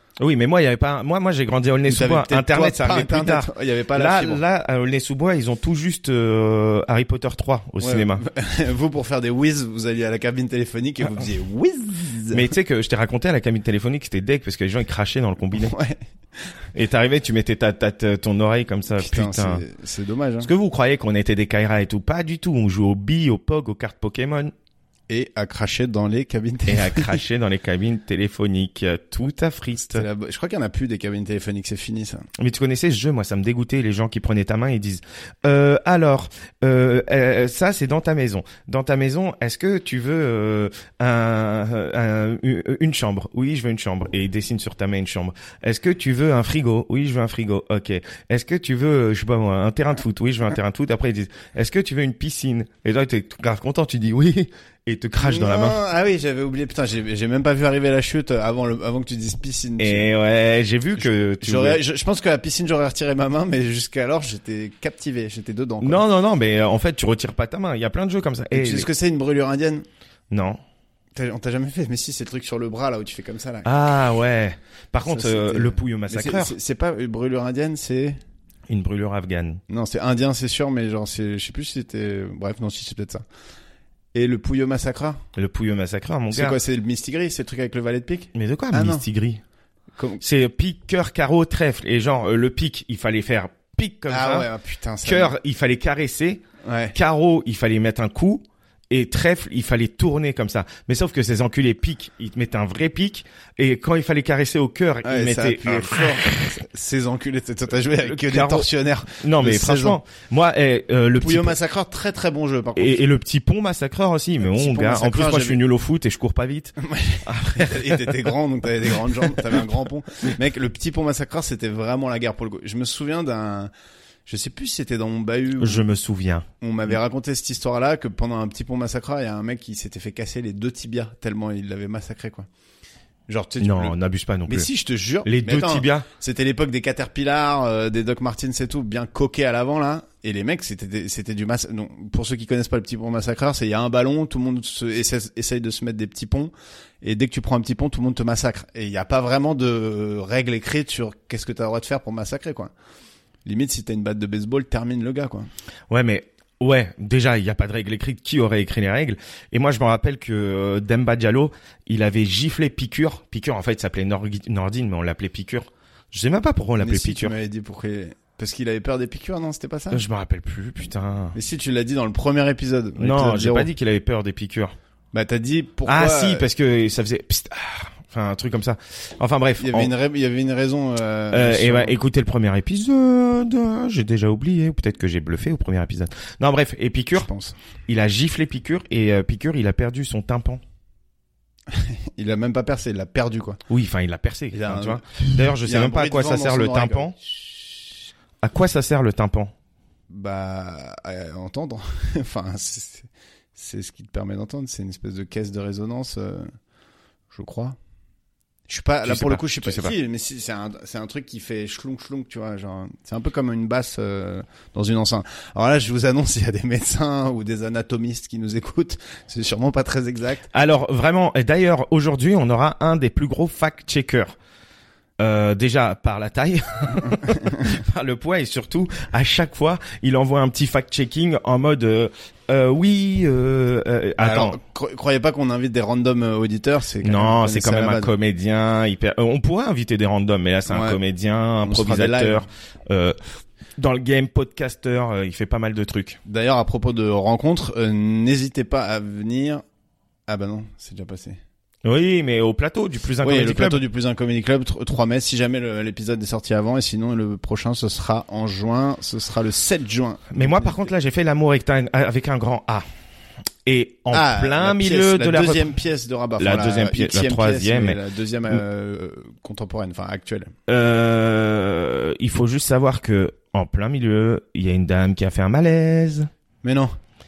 Oui, mais moi, il y avait pas. Moi, moi, j'ai grandi à Vous avez Aulnay-sous-Bois. peut-être, Internet, toi, ça pas arrivait plus Internet. tard. Il y avait pas la Là, fibre. là, à Aulnay-sous-Bois, ils ont tout juste euh, Harry Potter 3 au Ouais. cinéma. vous pour faire des whiz, vous alliez à la cabine téléphonique et vous faisiez whiz. Mais tu sais que je t'ai raconté à la cabine téléphonique, c'était deck parce que les gens ils crachaient dans le combiné. ouais, Et t'arrivais, tu mettais ta, ta, ta- ton oreille comme ça. Putain. putain, c'est- c'est dommage. hein. Parce que vous croyez qu'on était des Kaira et tout Pas du tout. On joue au billes, au pog, aux cartes Pokémon Et à cracher dans les cabines et à téléphoniques. cracher dans les cabines téléphoniques. Tout à friste. C'est la- Je crois qu'il y en a plus des cabines téléphoniques, c'est fini ça. Mais tu connaissais ce jeu, moi ça me dégoûtait. Les gens qui prenaient ta main et disent euh, alors euh, euh, ça c'est dans ta maison. Dans ta maison, est-ce que tu veux euh, un- un- une chambre Oui, je veux une chambre. Et ils dessinent sur ta main une chambre. Est-ce que tu veux un frigo Oui, je veux un frigo. Ok. Est-ce que tu veux euh, je sais pas moi un terrain de foot Oui, je veux un terrain de foot. Après ils disent est-ce que tu veux une piscine Et toi t'es grave content, tu dis oui et ils te crachent dans la Non, main. Ah oui, j'avais oublié. Putain, j'ai j'ai même pas vu arriver la chute avant le avant que tu dises piscine. Et ouais, j'ai vu que tu voulais- J'aurais, je, je pense que la piscine, j'aurais retiré ma main, mais jusqu'alors, j'étais captivé, j'étais dedans. quoi. non non non, mais euh, en fait tu retires pas ta main. Il y a plein de jeux comme ça. Et Et tu sais ce que c'est une brûlure indienne non. T'as- On t'a jamais fait Mais si, c'est le truc sur le bras là où tu fais comme ça là. Ah ouais. Par Ça, contre, euh, c'était- le pouilleux Mais c'est- massacreur, c'est- C'est pas une brûlure indienne, c'est une brûlure afghane. non, c'est indien, c'est sûr, mais genre c'est, je sais plus si c'était. Bref, non, si c'est peut-être ça. Et le Pouillot Massacra Le pouilleux massacreur, mon C'est gars. quoi C'est le Mistigri C'est le truc avec le valet de pique mais de quoi Ah, non. Mistigri Comme- C'est pique, cœur, carreau, trèfle. Et genre, euh, le pique, il fallait faire pique comme Ah ça. ouais, ah, putain. Ça... Cœur, il fallait caresser. Ouais. Carreau, il fallait mettre un coup. Et trèfle, il fallait tourner comme ça. Mais sauf que ces enculés piquent, ils te mettaient un vrai pic. Et quand il fallait caresser au cœur, ils Ouais, ça mettaient... appuyait fort. Ces enculés, t'as t'as joué Le avec que des carreau. tortionnaires. Non mais de 16 ans. franchement, moi, eh, euh, le petit... Pouillot Massacra, très très bon jeu par contre. Et, et le petit pont massacreur aussi, mais petit bon, pont gars, en plus massacreur, moi je suis j'avais- nul au foot et je cours pas vite. et t'étais grand, donc t'avais des grandes jambes, t'avais un grand pont. Mec, le petit pont massacreur, c'était vraiment la guerre pour le coup. Je me souviens d'un, je sais plus si c'était dans mon bahut, où Je me souviens. on m'avait raconté cette histoire-là, que pendant un petit pont massacreur, il y a un mec qui s'était fait casser les deux tibias, tellement il l'avait massacré, quoi. Genre, tu sais, tu Non, le- n'abuse pas non mais plus. si, je te jure. Les Mais deux attends, tibias. C'était l'époque des Caterpillars, euh, des Doc Martens et tout, bien coqués à l'avant là. Et les mecs, c'était des- c'était du massacre. Non, pour ceux qui connaissent pas le petit pont massacreur, c'est il y a un ballon, tout le monde se, essaie- essaye de se mettre des petits ponts, et dès que tu prends un petit pont, tout le monde te massacre. Et il n'y a pas vraiment de euh, règles écrites sur qu'est-ce que t'as le droit de faire pour massacrer quoi. Limite, si t'as une batte de baseball, termine le gars quoi. Ouais, mais ouais, déjà il n'y a pas de règles écrites. Qui aurait écrit les règles Et moi je me rappelle que euh, Demba Diallo, il avait giflé Piqûre. Piqûre en fait s'appelait Norgi- Nordine, mais on l'appelait Piqûre. Je sais même pas pourquoi on Mais l'appelait si, tu Piqûre. m'avais dit pourquoi. Parce qu'il avait peur des piqûres, non C'était pas ça Euh, Je me rappelle plus, putain. Mais si, tu l'as dit dans le premier épisode. Non, épisode j'ai zéro. pas dit qu'il avait peur des piqûres. Bah, t'as dit pourquoi. ah si, euh, parce que ça faisait. psst, ah, enfin, un truc comme ça. Enfin bref. euh, Il y en- avait, une, ra- il y avait une raison. Euh, et sur- bah, écoutez le premier épisode. euh, J'ai déjà oublié, ou peut-être que j'ai bluffé au premier épisode. Non, bref, et je Piqûre, pense. il a giflé Piqûre et euh, Piqûre, il a perdu son tympan. Il a même pas percé, il l'a perdu, quoi. Oui, enfin, il l'a percé. Il a enfin, tu un- vois. D'ailleurs, je il y sais a un même pas à bruit quoi de ça vent dans sert son le oreille, tympan. À quoi ça sert le tympan Bah, à entendre. enfin, c'est c'est ce qui te permet d'entendre. C'est une espèce de caisse de résonance, euh, je crois. Je suis pas, Tu là sais pour le pas, coup, je sais tu pas. sais pas. Si, mais si, c'est un, c'est un truc qui fait schlong schlong, tu vois. Genre, c'est un peu comme une basse euh, dans une enceinte. Alors là, je vous annonce, il y a des médecins ou des anatomistes qui nous écoutent. C'est sûrement pas très exact. Alors vraiment, et d'ailleurs aujourd'hui on aura un des plus gros fact-checkers. Euh, déjà par la taille, par le poids et surtout à chaque fois il envoie un petit fact-checking en mode euh, euh, oui euh, euh, attends Alors, cro- croyez pas qu'on invite des random euh, auditeurs. C'est non c'est quand ça à même la un base. comédien hyper euh, on pourrait inviter des randoms mais là c'est un Ouais. comédien On se fera des improvisateur euh, dans le game podcaster euh, il fait pas mal de trucs D'ailleurs, à propos de rencontres, euh, n'hésitez pas à venir. Ah bah non, c'est déjà passé. oui mais au plateau du plus un Oui, Comedy le Club. plateau du plus un comedy club, tr- 3 mai. Si jamais le- l'épisode est sorti avant, et sinon le prochain, ce sera en juin. Ce sera le 7 juin. Mais moi, par contre, là, j'ai fait l'amour avec un, avec un grand A. Et en Ah, plein la milieu pièce, de la la repr- deuxième pièce de Rabat. La Enfin, deuxième pièce, la huitième troisième. mais la deuxième euh, contemporaine, enfin actuelle. Euh, il faut juste savoir que en plein milieu, il y a une dame qui a fait un malaise Mais non.